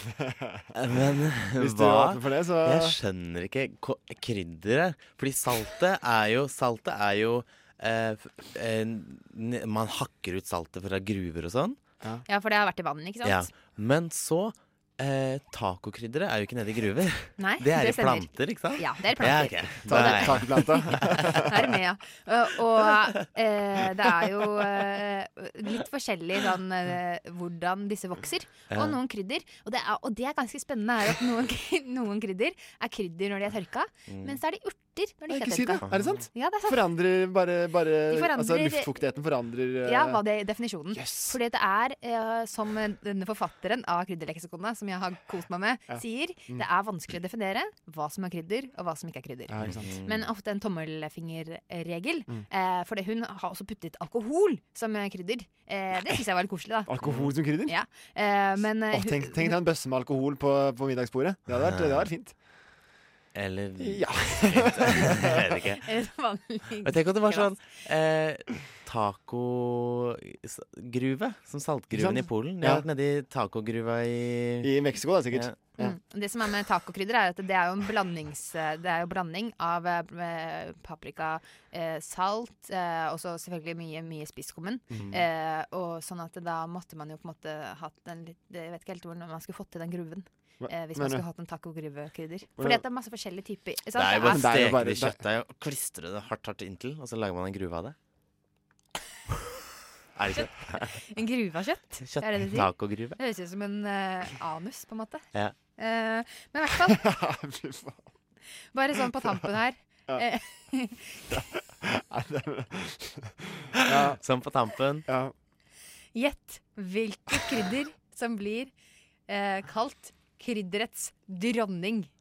men Hvis du hva åpner for det, så Jeg skjønner ikke ko- krydderet. Fordi saltet er jo Saltet er jo eh, f- eh, n- Man hakker ut saltet fra gruver og sånn. ja, for det har vært i vann, ikke Ja. sant? Men så eh, Tacokrydderet er jo ikke nede i gruver. Nei, Det er i stemmer. planter, ikke sant? Ja, det er i Ja, planter. ok. Da er Ta- jeg- Tacoplanta. Her er med, ja. Og, og eh, det er jo eh, litt forskjellig sånn, eh, hvordan disse vokser. Og noen krydder. Og det er, og det er ganske spennende er at noen, kry- noen krydder er krydder når de er tørka, Mm. mens så er de urter når Jeg de vil ikke Ikke er si det. tørka. Er det sant? Ja, det er sant. Forandrer bare, bare De forandrer- Altså luftfuktigheten forandrer eh, Ja, hva det er definisjonen. Yes. Fordi det er, eh, som denne forfatteren av krydderleksikonet, som jeg har kost meg med, sier, Mm. det er vanskelig å definere hva som er krydder, og hva som ikke er krydder. ja, Mm. ikke sant? Men ofte en tommelfingerregel. Mm. Eh, fordi hun har også puttet alkohol som eh, krydder. Eh, det syns jeg var litt koselig, da. Alkohol som krydder? Ja. Eh, men eh, Å, tenk, hun- tenk deg en bøsse med alkohol på, på middagsbordet. Det hadde vært, det hadde vært fint. Eller Ja. Jeg vet ikke. eh, vanlig- Og tenk at det var sånn eh, tacogruve. Som Ikke sant? saltgruven i Polen. Jeg Ja. har vært nedi tacogruva i I Mexico, da, sikkert. Ja. Ja. Mm. Det som er med tacokrydder, er at det er jo en blandings, eh, det er jo blanding av eh, paprika, eh, salt eh, og så selvfølgelig mye, mye spisskummen. Mm. Eh, og sånn at da måtte man jo på en måte hatt en litt Jeg vet ikke helt hvordan man skulle fått til den gruven. Hva- Eh, hvis mener man du? skulle hatt en tacogruvekrydder. Hvordan- Fordi at det er masse forskjellige typer. sant? Det Det er jo bare å Men det er jo steke bare- det i det- kjøttdeig og klistre det hardt hardt inntil, og så lager man en gruve av det. Er det ikke er en gruve av kjøtt. det? Er det det Kjøtt- du sier? Tacogruve. Det høres ut som en eh, anus, på en måte. Ja. Eh, men i hvert fall, Fy faen. bare sånn på tampen her. eh, Nei, det er- ja, Sånn på tampen. ja. Gjett hvilket krydder som blir eh, kalt krydderets dronning.